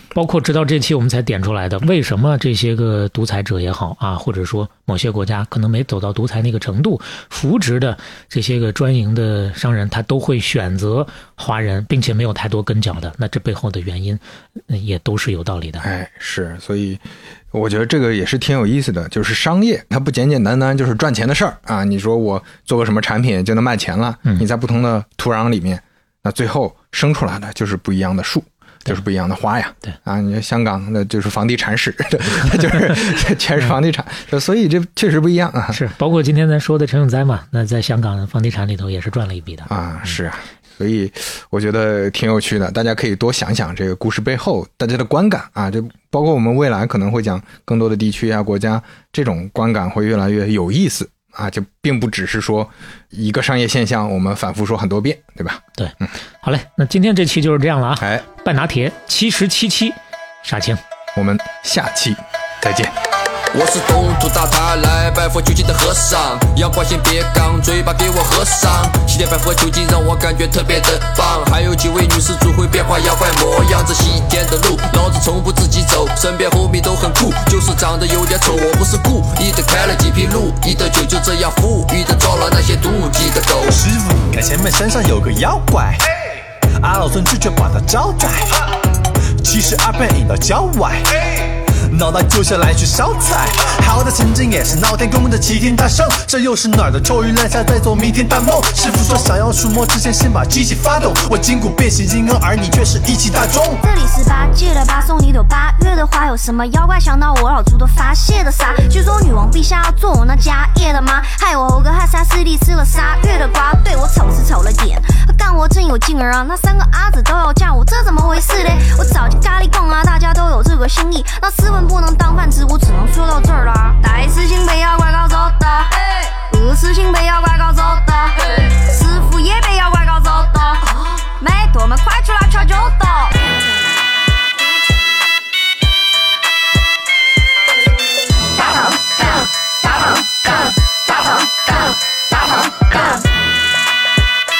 包括直到这期我们才点出来的，为什么这些个独裁者也好啊，或者说某些国家可能没走到独裁那个程度，扶植的这些个专营的商人，他都会选择华人，并且没有太多跟脚的，那这背后的原因嗯也都是有道 理的。哎，是，所以我觉得这个也是挺有意思的，就是商业它不简简单单就是赚钱的事儿啊。你说我做个什么产品就能卖钱了，嗯你在不同的土壤里面，那最后生出来的就是不一样的树。就是不一样的花呀，对啊，你说香港那就是房地产史，它就是全是房地产，所以这确实不一样啊是，包括今天咱说的陈永栽嘛，那在香港房地产里头也是赚了一笔的。啊，是啊，所以我觉得挺有趣的，大家可以多想想这个故事背后大家的观感啊，这包括我们未来可能会讲更多的地区啊、国家，这种观感会越来越有意思啊，就并不只是说一个商业现象，我们反复说很多遍，对吧？好嘞，那今天这期就是这样了啊，哎，半拿铁七十七期杀青。我们下期再见。我是东土大达来拜佛求经的和尚，阳光先别刚，嘴巴给我合上。西天拜佛求经让我感觉特别的棒，还有几位女施主会变化妖怪模样。这西天的路，老子从不自己走，身边 homie 都很酷，就是长得有点丑。我不是故意的，开了几瓶路，一的酒就这样富裕的造了那些妒忌的狗。师傅，你看前面山上有个妖怪，阿老孙拒绝把他招待，七十二变引到郊外，脑袋救下来去烧菜。好的曾经也是闹天宫的齐天大圣，这又是哪儿的臭鱼烂虾在做弥天大梦？师傅说想要触摸之前先把机器发动，我筋骨变形金刚，而你却是一骑大众。这里是八戒的八，送你朵八月的花。有什么妖怪想到我老猪都发泄的撒。据说女王陛下要做我那家业的妈，害我猴哥哈萨斯利吃了仨月的瓜，对我丑是丑了点，干活真有劲儿啊！那三个阿子都要嫁我，这怎么回事嘞？我早就咖喱贡啊，大家都有这个心意，那斯文不能当饭吃，我只能说到这儿啦。来一次性被妖怪搞走的，五次性被妖怪搞走的，师傅也被妖怪搞走的，妹，我们快出来吃酒的。